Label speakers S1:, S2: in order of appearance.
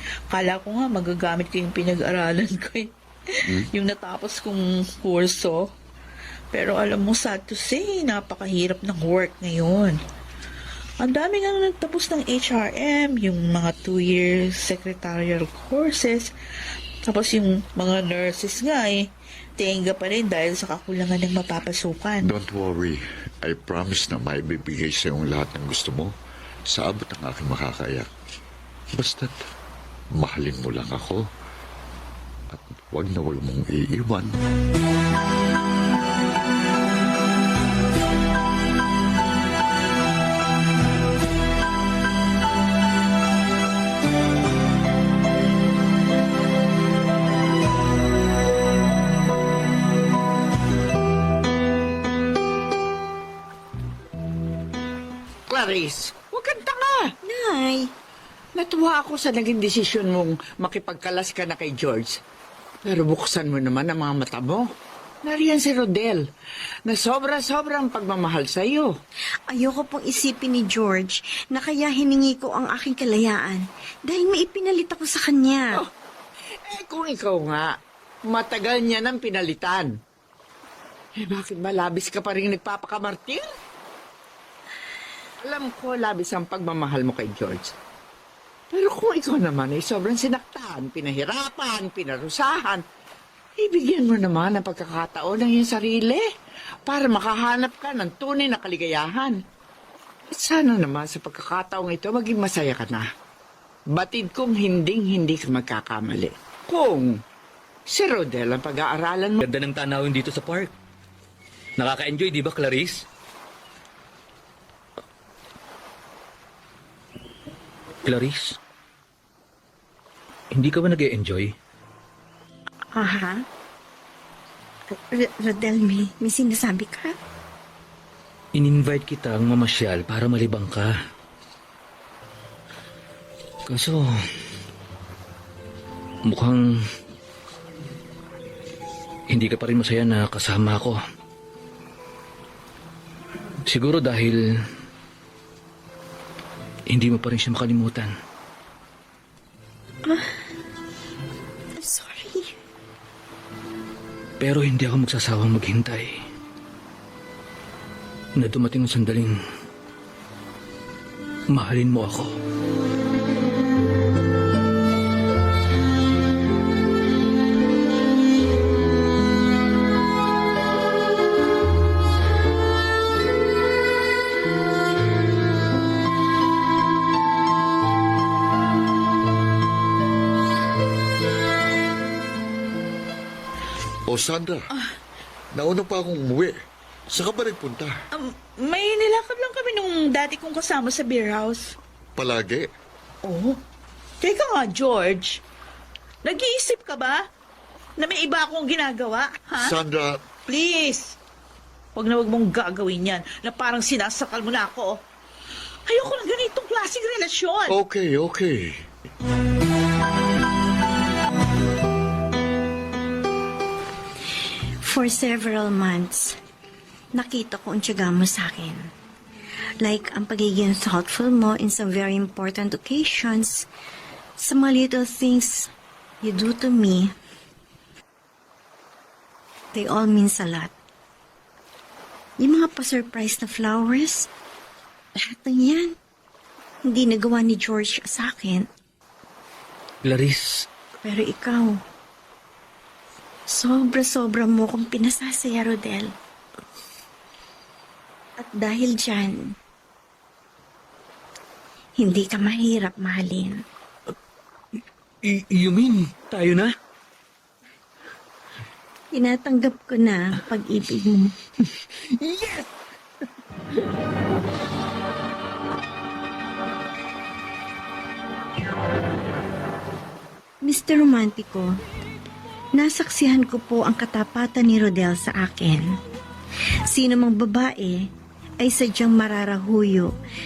S1: Kala ko nga magagamit ko yung pinag-aralan ko. eh. yung natapos kong kurso. Pero alam mo, sad to say, napakahirap ng work ngayon. Ang dami nga nagtapos ng HRM, yung mga two-year secretarial courses. Tapos yung mga nurses nga eh, tenga pa rin dahil sa kakulangan ng mapapasukan.
S2: Don't worry. I promise na may bibigay sa yung lahat ng gusto mo sa abot ng aking makakaya. Basta't mahalin mo lang ako at wag na wag mong iiwan.
S3: Clarice, huwag kang tanga.
S4: Nay,
S3: Natuwa ako sa naging desisyon mong makipagkalas ka na kay George. Pero buksan mo naman ang mga mata mo. Nariyan si Rodel, na sobra-sobrang pagmamahal sa iyo.
S4: ayoko pong isipin ni George na kaya hiningi ko ang aking kalayaan dahil may ipinalit ako sa kanya.
S3: Oh. Eh kung ikaw nga, matagal niya nang pinalitan. Eh bakit ba labis ka pa rin nagpapakamartir? Alam ko labis ang pagmamahal mo kay George. Pero kung ikaw naman ay sobrang sinaktan, pinahirapan, pinarusahan, ibigyan mo naman ang pagkakataon ng iyong sarili para makahanap ka ng tunay na kaligayahan. At sana naman sa pagkakataong ito maging masaya ka na. Batid kong hinding-hindi ka magkakamali. Kung si Rodel ang pag-aaralan mo,
S5: Ganda ng tanawin dito sa park. Nakaka-enjoy, di ba, Clarice? Clarice? Hindi ka ba nag enjoy
S4: Aha. R- Rodel, may, may sinasabi ka?
S5: In-invite kita ang mamasyal para malibang ka. Kaso, mukhang hindi ka pa rin masaya na kasama ako. Siguro dahil hindi mo pa rin siya makalimutan.
S4: I'm sorry.
S5: Pero hindi ako magsasawang maghintay. Na dumating ang sandaling mahalin mo ako.
S2: O Sandra, nauna pa akong umuwi. Saan ka ba nagpunta?
S1: Um, may nilakad lang kami nung dati kong kasama sa beer house.
S2: Palagi?
S1: Oh, teka nga, George. Nag-iisip ka ba na may iba akong ginagawa, ha?
S2: Sandra,
S1: Please! Huwag na huwag mong gagawin yan na parang sinasakal mo na ako. Ayoko ng ganitong klaseng relasyon.
S2: okay, okay.
S4: For several months, nakita ko ang tiyaga mo sa akin. Like ang pagiging thoughtful mo in some very important occasions, sa mga little things you do to me, they all means a lot. Yung mga pa-surprise na flowers, lahat ng yan, hindi nagawa ni George sa akin.
S5: Clarice,
S4: Pero ikaw, sobra-sobra mo kong pinasasaya, Rodel. At dahil dyan, hindi ka mahirap mahalin.
S5: y- you mean tayo na?
S4: Tinatanggap ko na ang pag-ibig mo.
S3: Yes!
S4: Mr. Romantico, nasaksihan ko po ang katapatan ni Rodel sa akin. Sino mang babae ay sadyang mararahuyo